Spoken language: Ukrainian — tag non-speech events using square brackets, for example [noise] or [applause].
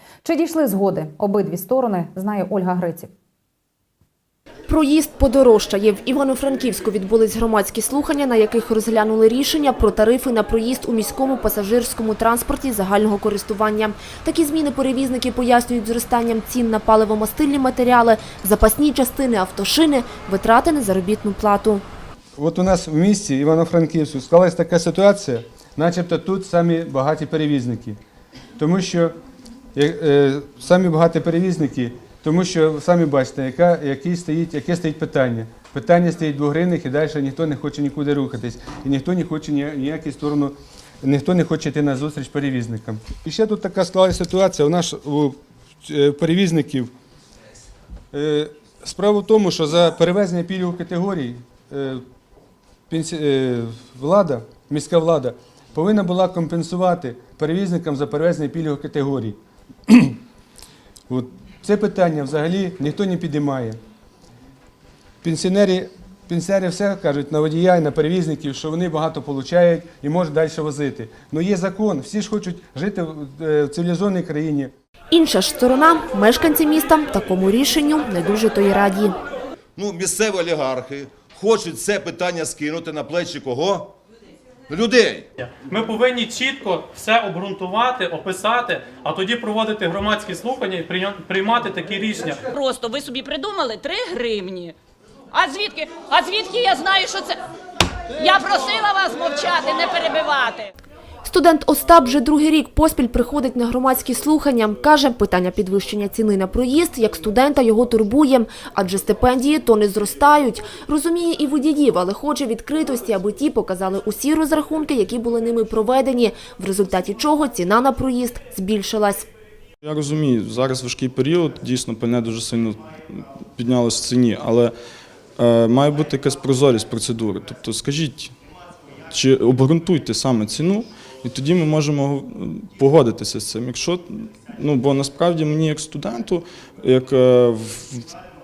Чи дійшли згоди обидві сторони, знає Ольга Гриців. Проїзд подорожчає. В Івано-Франківську відбулись громадські слухання, на яких розглянули рішення про тарифи на проїзд у міському пасажирському транспорті загального користування. Такі зміни перевізники пояснюють зростанням цін на паливомастильні матеріали, запасні частини автошини, витрати на заробітну плату. От у нас в місті Івано-Франківську склалась така ситуація, начебто тут самі багаті перевізники. Тому що е, е, самі багаті перевізники, тому що самі бачите, яка, який стоїть, яке стоїть питання. Питання стоїть двогривних і далі ніхто не хоче нікуди рухатись. І ніхто не хоче ні, ніякі сторону, ніхто не хоче йти на зустріч перевізникам. І ще тут така склалася ситуація. У нас у е, перевізників Е, Справа в тому, що за перевезення пільгових категорій е, влада, міська влада повинна була компенсувати перевізникам за перевезення пільгових категорій. [clears throat] Це питання взагалі ніхто не підіймає. Пенсіонери, пенсіонери все кажуть на водія і на перевізників, що вони багато получають і можуть далі возити. Ну є закон, всі ж хочуть жити в е, в цивілізованій країні. Інша ж сторона – мешканці міста такому рішенню не дуже то й раді. ну, місцеві олігархи хочуть це питання скинути на плечі кого? Людей. Ми повинні чітко все обґрунтувати, описати, а тоді проводити громадські слухання і приймати такі рішення. Просто ви собі придумали 3 гривні. А звідки? А звідки я знаю, що це? Я просила вас мовчати, не перебивати. Студент Остап вже другий рік поспіль приходить на громадські слухання. Каже, питання підвищення ціни на проїзд як студента його турбує, адже стипендії то не зростають. Розуміє і водіїв, але хоче відкритості, аби ті показали усі розрахунки, які були ними проведені, в результаті чого ціна на проїзд збільшилась. Я розумію, зараз важкий період, дійсно пальне дуже сильно піднялося в ціні, але е, має бути якась прозорість процедури. Тобто скажіть, чи обґрунтуйте саме ціну, і тоді ми можемо е, погодитися з цим. Якщо, ну, бо насправді мені як студенту, як е, в,